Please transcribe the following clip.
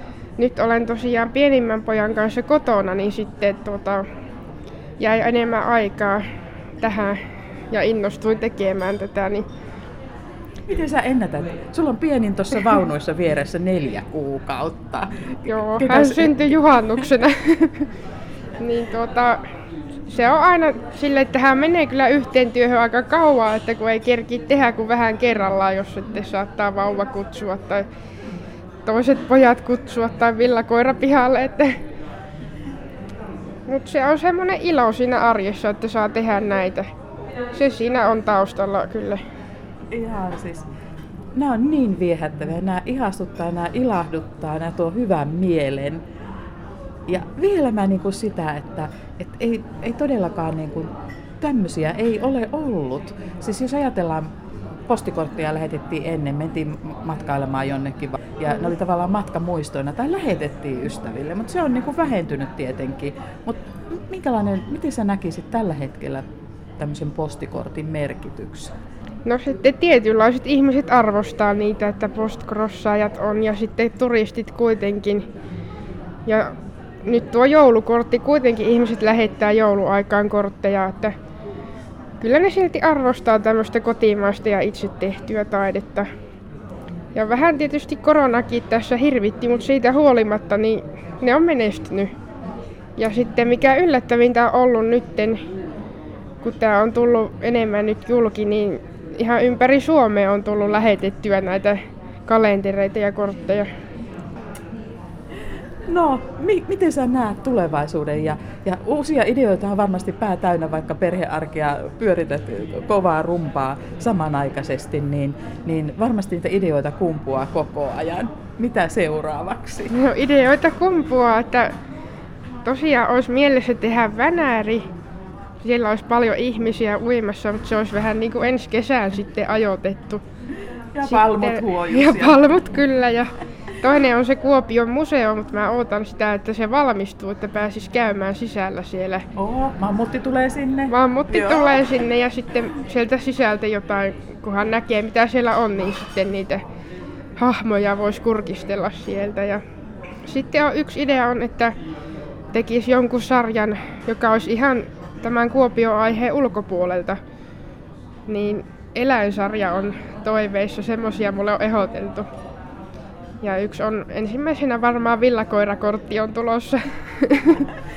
nyt olen tosiaan pienimmän pojan kanssa kotona, niin sitten tuota, jäi enemmän aikaa tähän ja innostuin tekemään tätä. Niin Miten sä ennätät? Sulla on pienin tuossa vaunuissa vieressä neljä kuukautta. Joo, Ketä hän syntyi juhannuksena. niin tuota, se on aina sille, että hän menee kyllä yhteen työhön aika kauan, että kun ei kerki tehdä kuin vähän kerrallaan, jos sitten saattaa vauva kutsua tai toiset pojat kutsua tai villakoira pihalle. Että... Mutta se on semmoinen ilo siinä arjessa, että saa tehdä näitä. Se siinä on taustalla kyllä. Ihan siis. Nämä on niin viehättäviä, nämä ihastuttaa, nämä ilahduttaa, nämä tuo hyvän mielen. Ja vielä mä niin kuin sitä, että, että ei, ei todellakaan niin kuin, tämmöisiä ei ole ollut. Siis jos ajatellaan, postikortteja lähetettiin ennen, mentiin matkailemaan jonnekin ja ne oli tavallaan matkamuistoina tai lähetettiin ystäville, mutta se on niin kuin vähentynyt tietenkin. Mutta minkälainen, miten sä näkisit tällä hetkellä tämmöisen postikortin merkityksen? No sitten tietynlaiset ihmiset arvostaa niitä, että postcrossaajat on ja sitten turistit kuitenkin. Ja nyt tuo joulukortti, kuitenkin ihmiset lähettää jouluaikaan kortteja, että kyllä ne silti arvostaa tämmöistä kotimaista ja itse tehtyä taidetta. Ja vähän tietysti koronakin tässä hirvitti, mutta siitä huolimatta niin ne on menestynyt. Ja sitten mikä yllättävintä on ollut nytten, kun tämä on tullut enemmän nyt julki, niin ihan ympäri Suomea on tullut lähetettyä näitä kalentereita ja kortteja. No, mi- miten sä näet tulevaisuuden? Ja, ja uusia ideoita on varmasti pää täynnä, vaikka perhearkia pyörität kovaa rumpaa samanaikaisesti, niin, niin varmasti niitä ideoita kumpuaa koko ajan. Mitä seuraavaksi? No ideoita kumpuaa, että tosiaan olisi mielessä tehdä Vänääri. Siellä olisi paljon ihmisiä uimassa, mutta se olisi vähän niin kuin ensi kesään sitten ajoitettu. Ja palmut huojus. Ja palmut kyllä. Ja toinen on se Kuopion museo, mutta mä ootan sitä, että se valmistuu, että pääsis käymään sisällä siellä. Oo, mammutti tulee sinne. Mammutti Joo. tulee sinne ja sitten sieltä sisältä jotain, kunhan näkee mitä siellä on, niin sitten niitä hahmoja voisi kurkistella sieltä. Ja sitten on yksi idea on, että tekisi jonkun sarjan, joka olisi ihan tämän Kuopio-aiheen ulkopuolelta. Niin eläinsarja on toiveissa, semmosia mulle on ehdoteltu. Ja yksi on ensimmäisenä varmaan villakoirakortti on tulossa.